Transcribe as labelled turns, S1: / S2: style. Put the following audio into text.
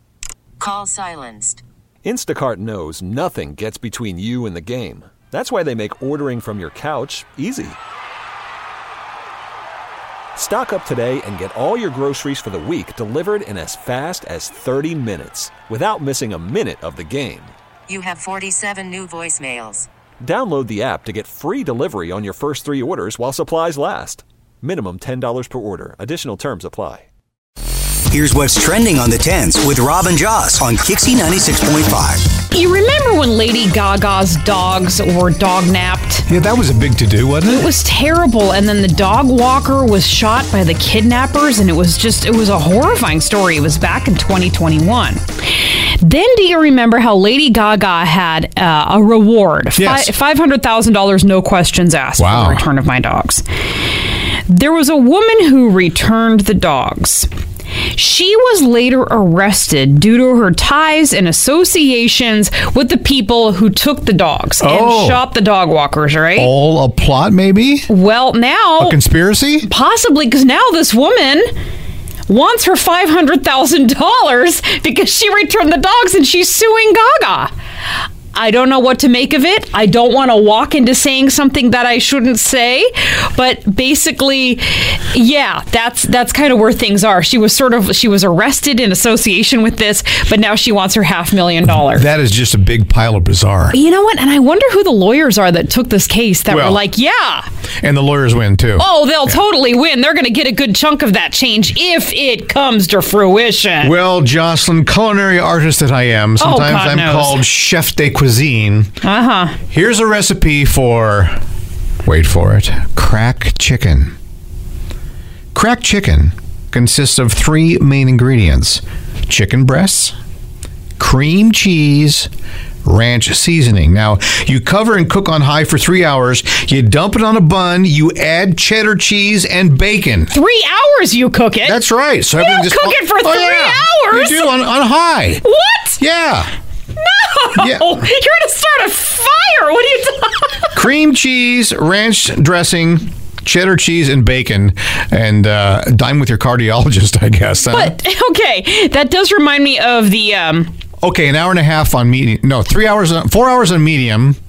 S1: Call silenced.
S2: Instacart knows nothing gets between you and the game. That's why they make ordering from your couch easy. Stock up today and get all your groceries for the week delivered in as fast as 30 minutes without missing a minute of the game.
S1: You have 47 new voicemails.
S2: Download the app to get free delivery on your first three orders while supplies last. Minimum $10 per order. Additional terms apply.
S3: Here's what's trending on the 10s with Robin Joss on Kixie 96.5.
S4: You remember when Lady Gaga's dogs were dog napped?
S5: Yeah, that was a big to do, wasn't
S4: It was terrible, and then the dog walker was shot by the kidnappers, and it was just, it was a horrifying story. It was back in 2021. Then do you remember how Lady Gaga had uh, a reward?
S5: Yes.
S4: Fi- $500,000, no questions asked for
S5: Wow.
S4: the return of my dogs. There was a woman who returned the dogs. She was later arrested due to her ties and associations with the people who took the dogs
S5: Oh.
S4: and shot the dog walkers, right?
S5: All a plot, maybe?
S4: Well, now,
S5: A conspiracy?
S4: possibly because now this woman wants her $500,000 because she returned the dogs and she's suing Gaga. I don't know what to make of it. I don't want to walk into saying something that I shouldn't say, but basically, yeah, that's that's kind of where things are. She was sort of she was arrested in association with this, but now she wants her half million dollars.
S5: That is just a big pile of bizarre.
S4: you know what? And I wonder who the lawyers are that took this case that
S5: Well-
S4: were like, yeah,
S5: And the lawyers win, too.
S4: Oh, they'll totally win. They're going to get a good chunk of that change if it comes to fruition.
S5: Well, Jocelyn, culinary artist that I am, sometimes
S4: Oh, God
S5: I'm
S4: knows.
S5: called chef de cuisine.
S4: Uh huh.
S5: Here's a recipe for, wait for it, crack chicken. Crack chicken consists of three main ingredients chicken breasts, cream cheese, ranch seasoning. Now, you cover and cook on high for three hours, you dump it on a bun, you add cheddar cheese and bacon.
S4: Three hours you cook it.
S5: That's right. So everything just
S4: cook it for
S5: three
S4: three hours?
S5: You do on, on high.
S4: what?
S5: Yeah.
S4: No.
S5: Yeah.
S4: You're going to start a fire. What are you talking?
S5: cream cheese, ranch dressing, cheddar cheese, and bacon, and uh, dine with your cardiologist, I guess. huh?
S4: But okay, that does remind me of the um.
S5: okay, an hour and a half on medium. No, three hours, on, four hours on medium.